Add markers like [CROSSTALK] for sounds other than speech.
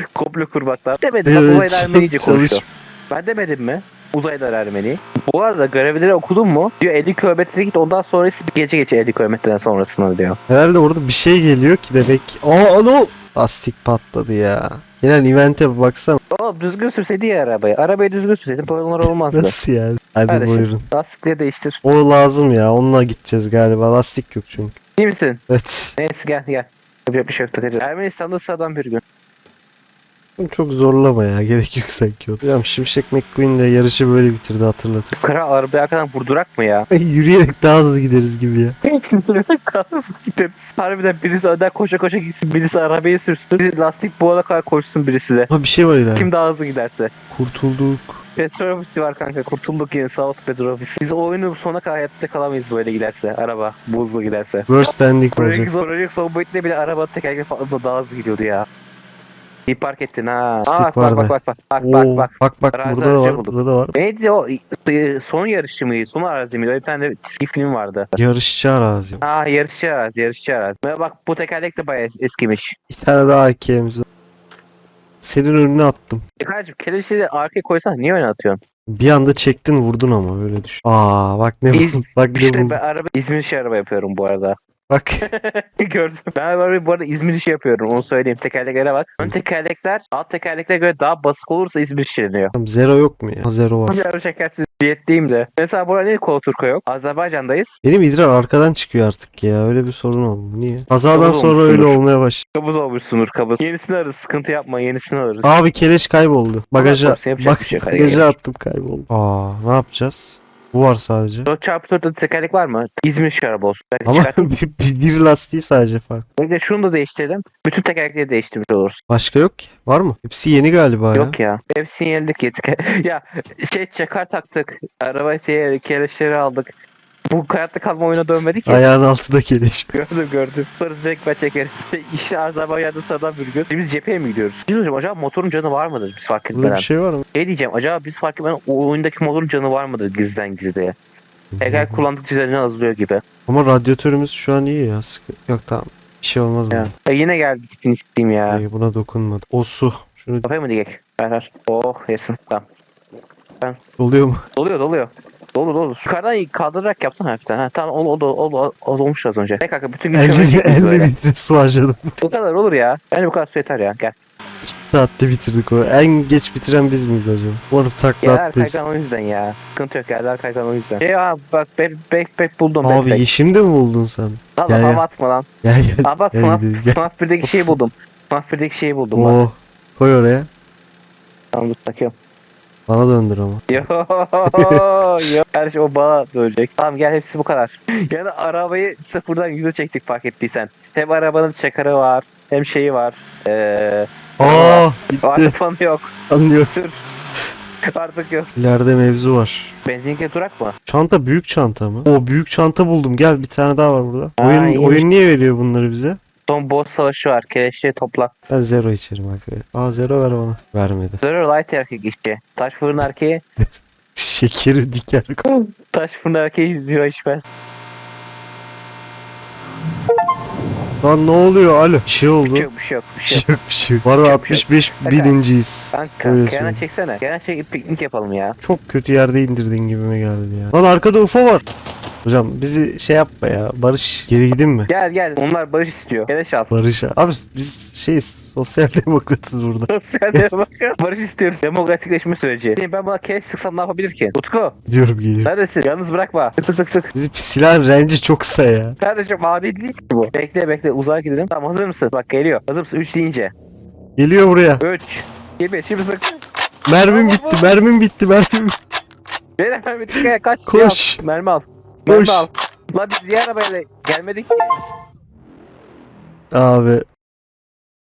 komplo kurmaktan. Demedim bak Evet, uzaylı Ermenice konuşuyor. Ben demedim mi? Uzaylılar Ermeni. Bu arada görevleri okudun mu? Diyor 50 kilometre git ondan sonrası bir gece geçe 50 kilometreden sonrasını diyor. Herhalde orada bir şey geliyor ki demek. Aa ano. Lastik patladı ya. Gelen event'e baksana. Oğlum düzgün sürseydi ya arabayı. Arabayı düzgün sürseydin problemler olmazdı. Nasıl yani? Hadi Kardeşim. buyurun. Lastikleri değiştir. O lazım ya. Onunla gideceğiz galiba. Lastik yok çünkü. İyi misin? Evet. Neyse gel gel. Yapacak bir şey yok. Ermenistan'da sıradan bir gün. Çok zorlama ya. [LAUGHS] Gerek yok sanki. Hocam Şimşek McQueen de yarışı böyle bitirdi hatırlatın. Kral arabaya arkadan vurdurak mı ya? [LAUGHS] Yürüyerek daha hızlı gideriz gibi ya. [LAUGHS] Gideriz. Harbiden birisi önden koşa koşa gitsin, birisi arabayı sürsün, birisi lastik boğana kadar koşsun birisi de. Ama bir şey var ileride. Kim daha hızlı giderse. Kurtulduk. Petrol ofisi var kanka. Kurtulduk yine sağ olsun petrol ofisi. Biz o oyunu sonuna kadar hayatta kalamayız böyle giderse. Araba buzlu giderse. Worst ending Project, olacak. Project son boyutunda bile araba tekerlekli falan daha hızlı gidiyordu ya. İyi park ettin ha. Aa, bak, vardı. bak bak bak bak Oo, bak bak. bak bak Arazi burada da aracı var. bulduk. Burada da var. Neydi o e, son yarışı mıydı? Son arazi miydi? Öyle bir tane çizgi film vardı. Yarışçı arazi. Aa yarışçı arazi, yarışçı arazi. Ve Bak bu tekerlek de bayağı eskimiş. Bir tane daha AK'miz var. Senin önüne attım. E kardeşim keleşi de arkaya koysan niye öne atıyorsun? Bir anda çektin vurdun ama böyle düşün. Aa bak ne İz- buldum. Bak ne [LAUGHS] İşte buldum. ben araba İzmir işi araba yapıyorum bu arada. Bak. [LAUGHS] Gördüm. Ben arabayı bu arada İzmir işi yapıyorum. Onu söyleyeyim. Tekerleklere bak. Ön tekerlekler alt tekerleklere göre daha basık olursa İzmir işi deniyor. Zero yok mu ya? Ha, Zero var. Yarı şekersiz diyetteyim de. Mesela burada niye kol yok? Azerbaycan'dayız. Benim idrar arkadan çıkıyor artık ya. Öyle bir sorun oldu. Niye? Kazadan sonra öyle olmuşsundur. olmaya başladı. Kabız olmuşsundur kabız. Yenisini alırız. Sıkıntı yapma. Yenisini alırız. Abi keleş kayboldu. Bagaja yapacak bak bir şey yok. Hadi bagaja gel. attım kayboldu. Aa ne yapacağız? Bu var sadece. 4 çarpı 4'te tekerlek var mı? İzmir işi araba olsun. Belki Ama çıkartayım. [LAUGHS] bir, bir- bir lastiği sadece fark. Bekle şunu da değiştirelim. Bütün tekerlekleri değiştirmiş oluruz. Başka yok ki. Var mı? Hepsi yeni galiba ya. Yok ya. Hepsini yenildik ya. [LAUGHS] ya şey çakar taktık. Araba şey, keleşleri aldık. Bu hayatta kalma oyuna dönmedik ya. Ayağın altında keleş. [LAUGHS] Gördüm gördüm. Sonra direkt ben çekeriz. İşte Azerbaycan'da sıradan bir gün. Biz cepheye mi gidiyoruz? Şey soracağım, acaba motorun canı var mıdır biz fark Burada etmeden? bir şey var mı? Şey diyeceğim acaba biz fark etmeden o oyundaki motorun canı var mıdır gizliden gizliye? Eğer kullandıkça canı azalıyor gibi. Ama radyatörümüz şu an iyi ya. Sıkı... Yok tamam. Bir şey olmaz Ya. mı? E yine geldi tipini isteyeyim ya. İyi, buna dokunmadı. O su. Şunu Kafaya mı diyecek? Ver ver. Oh yesin. Tamam. oluyor mu? Doluyor doluyor. Dolu dolu. Yukarıdan kaldırarak yapsana hafiften. Ha, tamam o, o, o, o, o, olmuş az önce. Ne kanka bütün gün 50, kömür 50 böyle. litre su harcadım. [LAUGHS] Bu kadar olur ya. Bence bu kadar su yeter ya. Gel. 2 saatte bitirdik o. En geç bitiren biz miyiz acaba? Umarım takla Yerler atmayız. kaygan o yüzden ya. Sıkıntı yok yerler kaygan o yüzden. Şey abi bak bek buldum. Abi yeşim de mi buldun sen? Lan gel, gel. atma lan. Gel gel. Abi bak FNAF. FNAF 1'deki şeyi buldum. FNAF 1'deki şeyi buldum bak. Oo. Koy oraya. Tamam dur takıyorum. Bana döndür ama. Yo yo. Her şey o bana dönecek. Tamam gel hepsi bu kadar. Yani arabayı sıfırdan yüze çektik fark ettiysen. Hem arabanın çakarı var. Hem şeyi var. Ee, Aa gitti. artık fanı yok. Anlıyor. [LAUGHS] Artık yok. İleride mevzu var. Benzinlikte durak mı? Çanta büyük çanta mı? O büyük çanta buldum. Gel bir tane daha var burada. Aa, oyun iyiymiş. oyun niye veriyor bunları bize? Son boss savaşı var. Keleşleri topla. Ben zero içerim arkadaşlar. Aa zero ver bana. Vermedi. Zero light erkek işçi. Taş fırın erkeği. [LAUGHS] Şekeri diker. Taş fırın erkeği zero içmez. Lan ne oluyor? Alo. Bir şey oldu. Bir şey yok bir şey yok. Bir şey [LAUGHS] şey yok. yok bir şey yok. Bu arada Bir şey 65 Kanka. birinciyiz. Kanka Kenan çeksene. Kenan çekip piknik yapalım ya. Çok kötü yerde indirdin gibime geldi ya. Lan arkada UFO var. Hocam bizi şey yapma ya. Barış geri gidin mi? Gel gel. Onlar barış istiyor. Keleş al. Barış abi biz şeyiz sosyal [LAUGHS] demokratız burada. Sosyal demokrat. barış istiyoruz. Demokratikleşme süreci. Ben buna keleş sıksam ne yapabilir ki? Utku. Diyorum geliyor. Neredesin? Yalnız bırakma. Sık sık sık. Bizi silahın renci çok kısa ya. Kardeşim adil değil ki bu. Bekle bekle uzağa gidelim. Tamam hazır mısın? Bak geliyor. Hazır mısın? 3 deyince. Geliyor buraya. 3. Gibi şimdi sık. Mermim bitti mermim bitti mermim Beyler mermi bitti. Kaç. Koş. Mermi al. Mermi Koş. al. Lan biz diğer arabayla gelmedik ki. Abi.